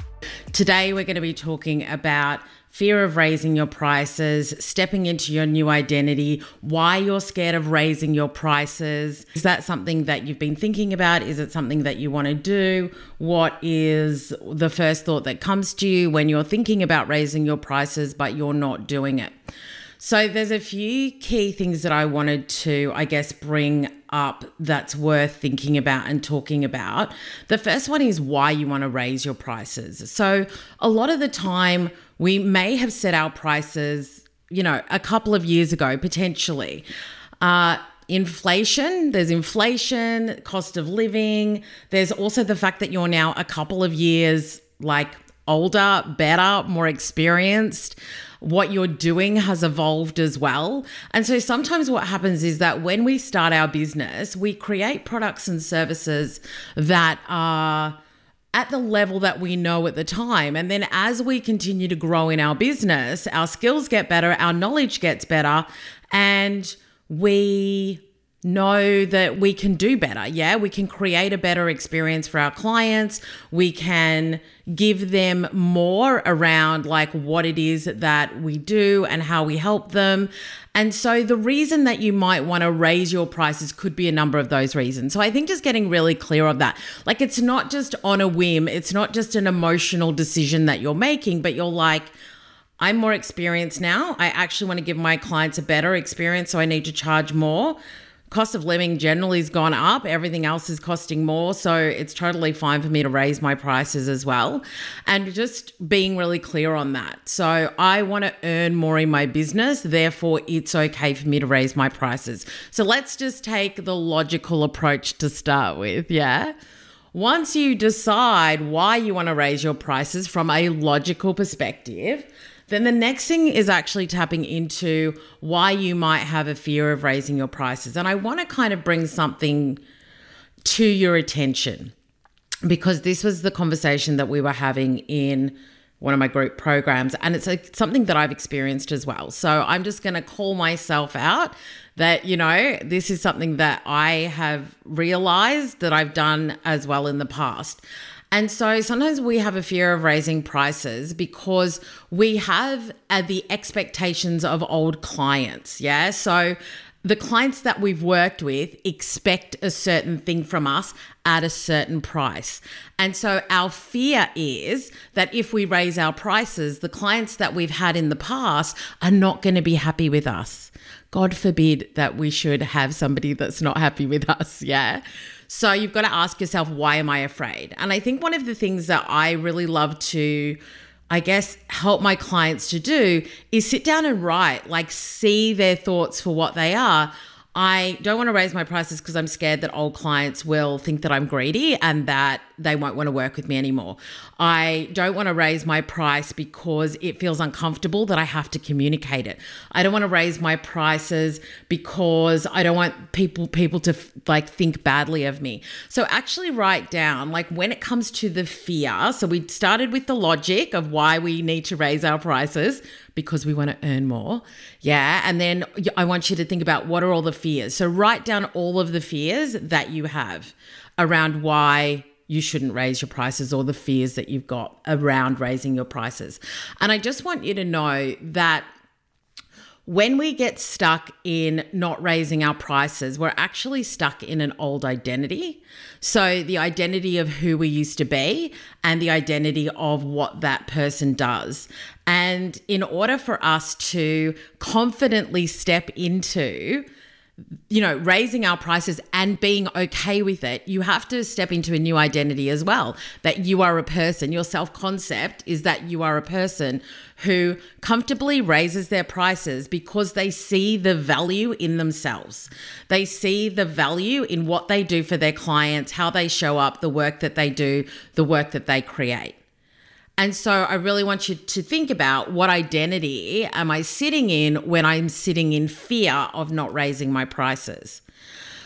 Today, we're going to be talking about fear of raising your prices, stepping into your new identity, why you're scared of raising your prices. Is that something that you've been thinking about? Is it something that you want to do? What is the first thought that comes to you when you're thinking about raising your prices, but you're not doing it? So, there's a few key things that I wanted to, I guess, bring up that's worth thinking about and talking about. The first one is why you want to raise your prices. So, a lot of the time, we may have set our prices, you know, a couple of years ago, potentially. Uh, inflation, there's inflation, cost of living. There's also the fact that you're now a couple of years like older, better, more experienced what you're doing has evolved as well. And so sometimes what happens is that when we start our business, we create products and services that are at the level that we know at the time. And then as we continue to grow in our business, our skills get better, our knowledge gets better, and we know that we can do better. Yeah, we can create a better experience for our clients. We can give them more around like what it is that we do and how we help them. And so the reason that you might want to raise your prices could be a number of those reasons. So I think just getting really clear of that. Like it's not just on a whim, it's not just an emotional decision that you're making, but you're like, I'm more experienced now. I actually want to give my clients a better experience, so I need to charge more cost of living generally has gone up. Everything else is costing more. So it's totally fine for me to raise my prices as well. And just being really clear on that. So I want to earn more in my business. Therefore, it's okay for me to raise my prices. So let's just take the logical approach to start with. Yeah. Once you decide why you want to raise your prices from a logical perspective, then the next thing is actually tapping into why you might have a fear of raising your prices. And I want to kind of bring something to your attention because this was the conversation that we were having in one of my group programs and it's something that I've experienced as well. So I'm just going to call myself out that you know this is something that I have realized that I've done as well in the past. And so sometimes we have a fear of raising prices because we have uh, the expectations of old clients. Yeah. So the clients that we've worked with expect a certain thing from us at a certain price. And so our fear is that if we raise our prices, the clients that we've had in the past are not going to be happy with us. God forbid that we should have somebody that's not happy with us. Yeah. So you've got to ask yourself, why am I afraid? And I think one of the things that I really love to, I guess, help my clients to do is sit down and write, like, see their thoughts for what they are. I don't want to raise my prices because I'm scared that old clients will think that I'm greedy and that they won't want to work with me anymore. I don't want to raise my price because it feels uncomfortable that I have to communicate it. I don't want to raise my prices because I don't want people people to like think badly of me. So actually write down like when it comes to the fear. So we started with the logic of why we need to raise our prices because we want to earn more. Yeah, and then I want you to think about what are all the fears. So write down all of the fears that you have around why you shouldn't raise your prices or the fears that you've got around raising your prices. And I just want you to know that when we get stuck in not raising our prices, we're actually stuck in an old identity. So, the identity of who we used to be and the identity of what that person does. And in order for us to confidently step into you know, raising our prices and being okay with it, you have to step into a new identity as well. That you are a person. Your self concept is that you are a person who comfortably raises their prices because they see the value in themselves. They see the value in what they do for their clients, how they show up, the work that they do, the work that they create. And so I really want you to think about what identity am I sitting in when I'm sitting in fear of not raising my prices.